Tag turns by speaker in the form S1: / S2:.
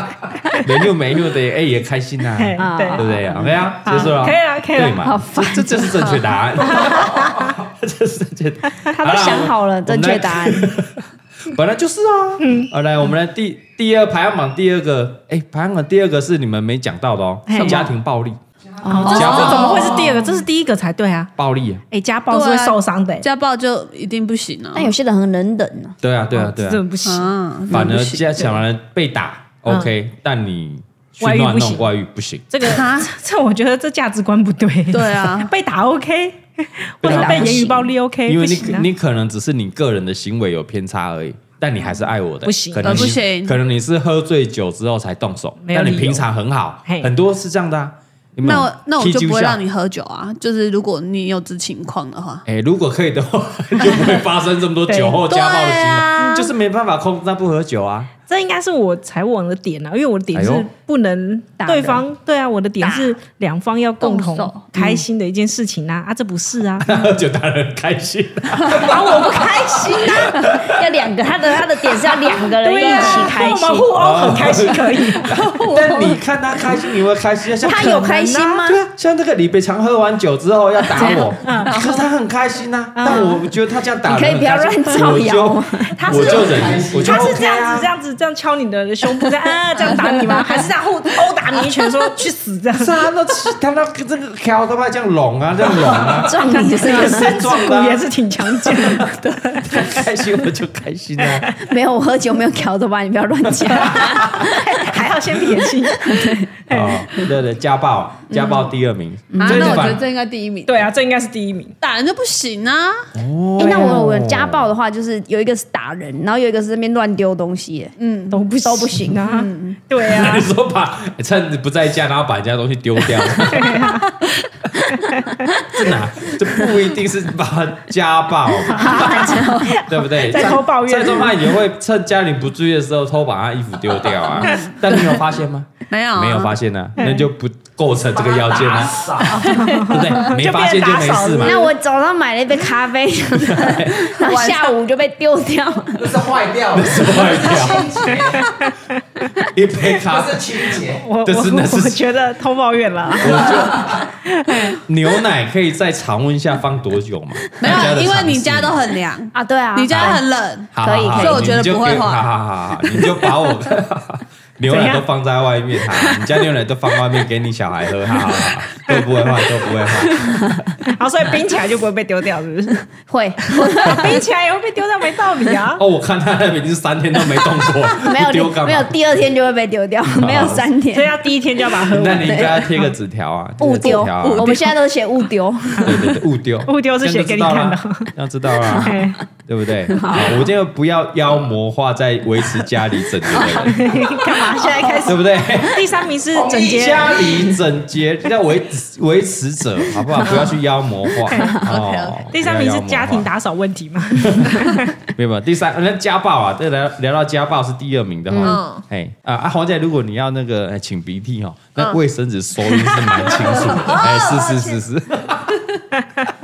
S1: 没又没又的，哎、也开心啊，
S2: 哎
S1: 对
S2: 对，
S1: 不对啊？没啊，
S2: 好
S1: 结束了，
S2: 可以了可以了
S1: 对嘛？这这就是正确答 案，这是正确答案。
S3: 他都想好了正确答案
S1: 我。们来， 本来就是啊。
S2: 嗯
S1: 好，来，我们来第第二排行榜第二个，哎，排行榜第二个是你们没讲到的哦
S2: 嘿，
S1: 家庭暴力，
S2: 这
S1: 家
S2: 这怎
S1: 暴
S2: 么会是第二个？这是第一个才对啊！
S1: 暴力啊，
S2: 哎，家暴是会受伤的，
S4: 家暴就一定不行啊
S3: 但。有些人很能忍呢，
S1: 对啊，对啊，对啊
S2: 哦这，不
S3: 嗯
S2: 行。
S4: 啊，
S1: 反
S4: 那
S1: 而
S4: 不行
S1: 家反而被打
S2: 嗯
S1: ，OK，但你去
S2: 外遇
S1: 乱
S2: 不行
S1: 弄外遇不行，
S2: 这个
S3: 啊
S2: 这我觉得这价值观不对。
S4: 对啊
S2: 被 打 OK，或者
S1: 打
S2: 被
S1: 不
S2: 言语暴力
S4: 哎
S2: OK，
S1: 因为
S2: 不
S1: 你
S2: 行啊
S1: 你可能只是你个人的行为有偏差而已。但你还是爱我的，
S2: 不行
S1: 可能你
S4: 呃不行
S1: 可能你是喝醉酒之后才动手，
S2: 没有
S1: 但你
S2: 理由
S1: 平常很好
S2: 嘿，
S1: 很多是这样的啊。有没有
S4: 那我那我
S1: 踢
S4: 就不
S1: 球
S4: 会
S1: 下
S4: 让你喝酒啊。就是如果你有这情况的话，
S1: 哎、如果可以的话， 就不会发生这么多酒 后家暴的行为，
S4: 对啊
S1: 就是没办法控制他不喝酒 啊。
S2: 这应该是我才网的点啊，因为我的点
S1: 哎
S2: 是
S1: 呦
S2: 不能
S3: 打人
S2: 对方对啊，我的点是两方要共
S3: 动
S2: 同
S3: 手嗯
S2: 开心的一件事情啊，啊这不是啊，
S1: 他喝酒当然很开心，
S3: 啊，我不开心 啊！要两个，他的他的点是要两个人一起开
S2: 跟
S3: 心
S2: 啊我们。互殴很开
S1: 啊
S2: 心可以，
S1: 但你看他开心，你会开心啊。像
S3: 他有开心吗？
S1: 对啊，像这个李北强喝完酒之后要打我，可是他很开心呐、但我觉得他这样打人
S3: 你可以不要
S1: 很开心
S3: 乱造谣
S1: 我
S3: 吗
S1: 就我就忍，我就
S2: 他是
S1: OK
S2: 这样子
S1: 啊
S2: 这。样子这样敲你的胸部这样啊这样打你吗？还是这样互殴打你一拳说去死这样？
S1: 是啊，那他那这个条都怕这样拢啊，这样拢啊，
S3: 撞你是
S1: 这
S3: 个
S1: 个 身壮
S2: 骨
S1: 的、
S2: 也
S1: 啊，
S2: 是挺强健的，对，
S1: 开心我就开心啊。
S3: 没有，我喝酒没有调的吧？你不要乱讲。
S2: 还要先撇清，
S1: 哦，对对，家暴，家暴第二名，
S4: 啊，
S1: 这
S4: 那我觉
S1: 反
S4: 得这应该第一名。
S2: 对啊，这应该是第一名，
S4: 打人就不行啊，
S3: 哎，那我我家暴的话，就是有一个是打人，然后有一个是那边乱丢东西。哎
S2: 都不都不行啊，对 啊
S1: 你，说把趁你不在家，然后把人家东西丢 掉，
S2: 啊
S1: 这哪这不一定是把家 暴嘛，对不对？
S2: 在偷抱怨
S1: 蔡宗汉也会趁家里不注意的时候偷把他衣服丢掉 啊。但你有发现吗？
S4: 没
S2: 哦
S4: 有啊
S1: 没有发现呢，那就不构成这个要件 啊，对不对？没
S2: 哦就变
S1: 发现就没
S2: 打扫
S1: 事嘛
S2: 日。
S3: 那我早上买了一杯咖啡， 然后下午就被丢掉。
S5: 那是坏掉 了，
S1: 什 么掉
S5: 清洁，
S1: 一杯咖
S5: 不
S1: 啡
S5: 是，清洁，
S2: 我我
S1: 但是那是
S2: 我觉得偷抱怨了。
S1: 牛奶可以在常温下放多久嘛？
S4: 没
S1: 大家
S4: 有，啊
S1: 的
S4: 因为
S1: 常
S4: 你
S1: 识
S4: 家都很凉，
S3: 啊，对啊，
S4: 你家很冷，
S1: 好
S3: 可以
S1: 好好
S3: 可以
S4: 所以我觉得
S1: 你就
S4: 不会
S1: 给
S4: 画
S1: 好好好好，你就把我牛奶都放在外面，哈，你家牛奶都放外面给你小孩喝，好好好，都不会画，都不会画。
S2: 好，所以冰起来就不会被丢掉，是不是？
S3: 会
S2: 冰起来也会被丢掉，没道理啊。
S1: 哦，我看他那边已经三天都没动过，
S3: 没
S1: 不丢
S3: 有
S1: 干
S3: 没有
S1: 嘛？
S3: 第二天就会被丢 掉，没有三
S2: 所以
S3: 天。
S2: 要第一天就要把它喝
S1: 那
S2: 完。
S1: 你应该要贴个纸条啊，
S3: 误
S1: 贴个
S3: 丢，
S1: 纸条啊
S3: 我们现在都写误丢。
S1: 对对对，误丢，
S2: 误丢是写给你看的
S1: 这样就知道啦，这样
S2: 哎
S1: 知道啦，对不对？好，我这个不要妖魔化在维持家里整洁的人，
S2: 干嘛？现在开始。
S1: 对不对？
S2: 第三名是整洁，
S1: 家里整洁要维维持者，好不好？不要去妖魔 化。哦
S2: 第三名是家庭，打扫问题嘛？
S1: 不要妖魔化没有没有。第三，那家暴啊，这聊聊到家暴是第二名的哈。哎啊啊，黄姐，如果你要那个哎擤鼻涕哈，那卫生纸收音是蛮清楚的。哎，是是是是。